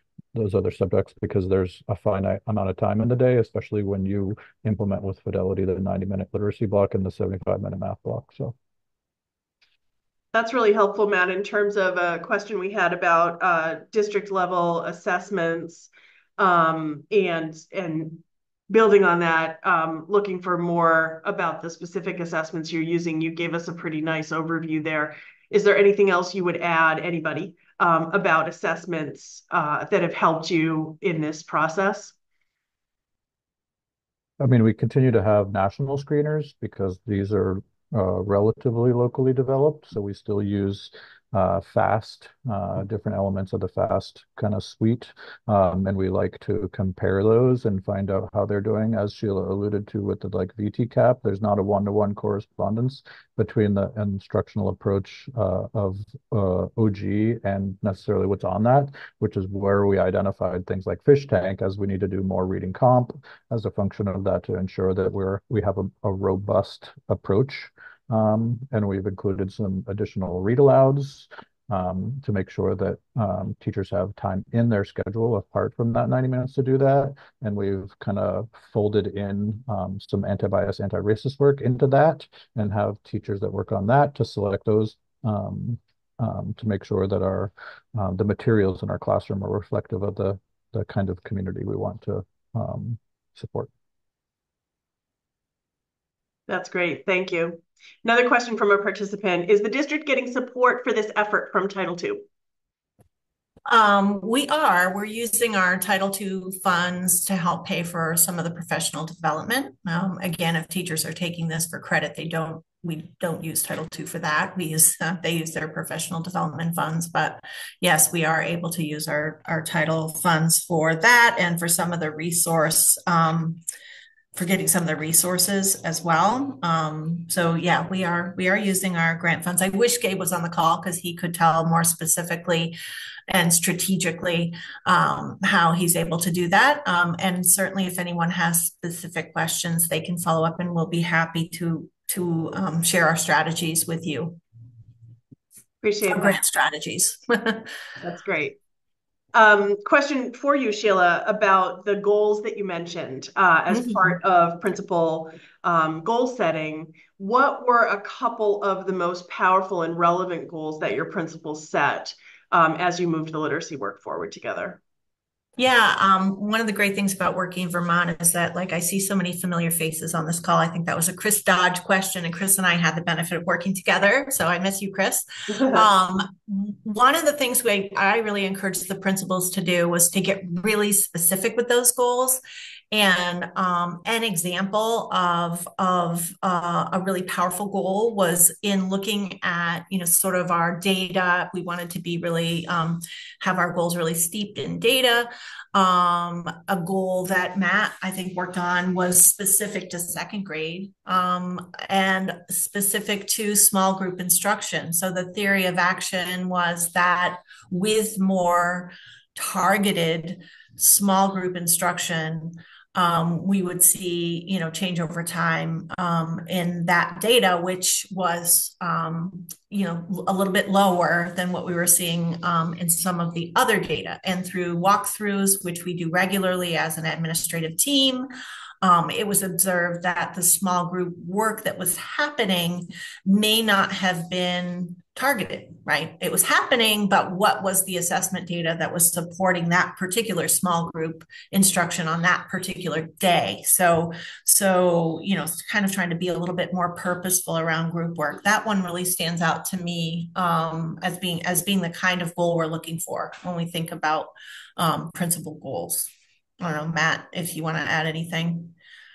those other subjects because there's a finite amount of time in the day, especially when you implement with fidelity the 90 minute literacy block and the 75 minute math block. So. That's really helpful, Matt, in terms of a question we had about uh, district level assessments um, and and building on that, um, looking for more about the specific assessments you're using. You gave us a pretty nice overview there. Is there anything else you would add, anybody, um, about assessments uh, that have helped you in this process? I mean, we continue to have national screeners because these are uh, relatively locally developed. So we still use uh, FAST, uh, different elements of the FAST kind of suite. Um, and we like to compare those and find out how they're doing. As Sheila alluded to with the like VTCAP, there's not a one-to-one correspondence between the instructional approach uh, of uh, OG and necessarily what's on that, which is where we identified things like Fish Tank as we need to do more reading comp as a function of that to ensure that we're we have a, a robust approach and we've included some additional read alouds um, to make sure that um, teachers have time in their schedule apart from that 90 minutes to do that. And we've kind of folded in um, some anti-bias, anti-racist work into that and have teachers that work on that to select those um, um, to make sure that our um, the materials in our classroom are reflective of the, the kind of community we want to support. That's great. Thank you. Another question from a participant, is the district getting support for this effort from Title II? Um, we are. We're using our Title II funds to help pay for some of the professional development. Um, again, if teachers are taking this for credit, they don't. We don't use Title II for that. We use uh, they use their professional development funds. But yes, we are able to use our our title funds for that and for some of the resource. Um, for getting some of the resources as well. Um, so yeah, we are we are using our grant funds. I wish Gabe was on the call because he could tell more specifically and strategically um, how he's able to do that. Um, and certainly, if anyone has specific questions, they can follow up, and we'll be happy to to um, share our strategies with you. Appreciate grant strategies. That's great. Um, question for you, Sheila, about the goals that you mentioned uh, as mm-hmm. part of principal um, goal setting. What were a couple of the most powerful and relevant goals that your principals set um, as you moved the literacy work forward together? Yeah, um, one of the great things about working in Vermont is that, like, I see so many familiar faces on this call. I think that was a Chris Dodge question, and Chris and I had the benefit of working together. So I miss you, Chris. um, one of the things we I really encouraged the principals to do was to get really specific with those goals and um, an example of of uh, a really powerful goal was in looking at you know sort of our data. We wanted to be really um, have our goals really steeped in data. Um, a goal that Matt I think worked on was specific to second grade um, and specific to small group instruction. So the theory of action was that with more targeted small group instruction um, we would see, you know, change over time um, in that data, which was, um, you know, a little bit lower than what we were seeing um, in some of the other data. And through walkthroughs, which we do regularly as an administrative team, um, it was observed that the small group work that was happening may not have been targeted, right? It was happening, but what was the assessment data that was supporting that particular small group instruction on that particular day? So, so you know, kind of trying to be a little bit more purposeful around group work. That one really stands out to me um, as being as being the kind of goal we're looking for when we think about um, principal goals. I don't know, Matt, if you want to add anything.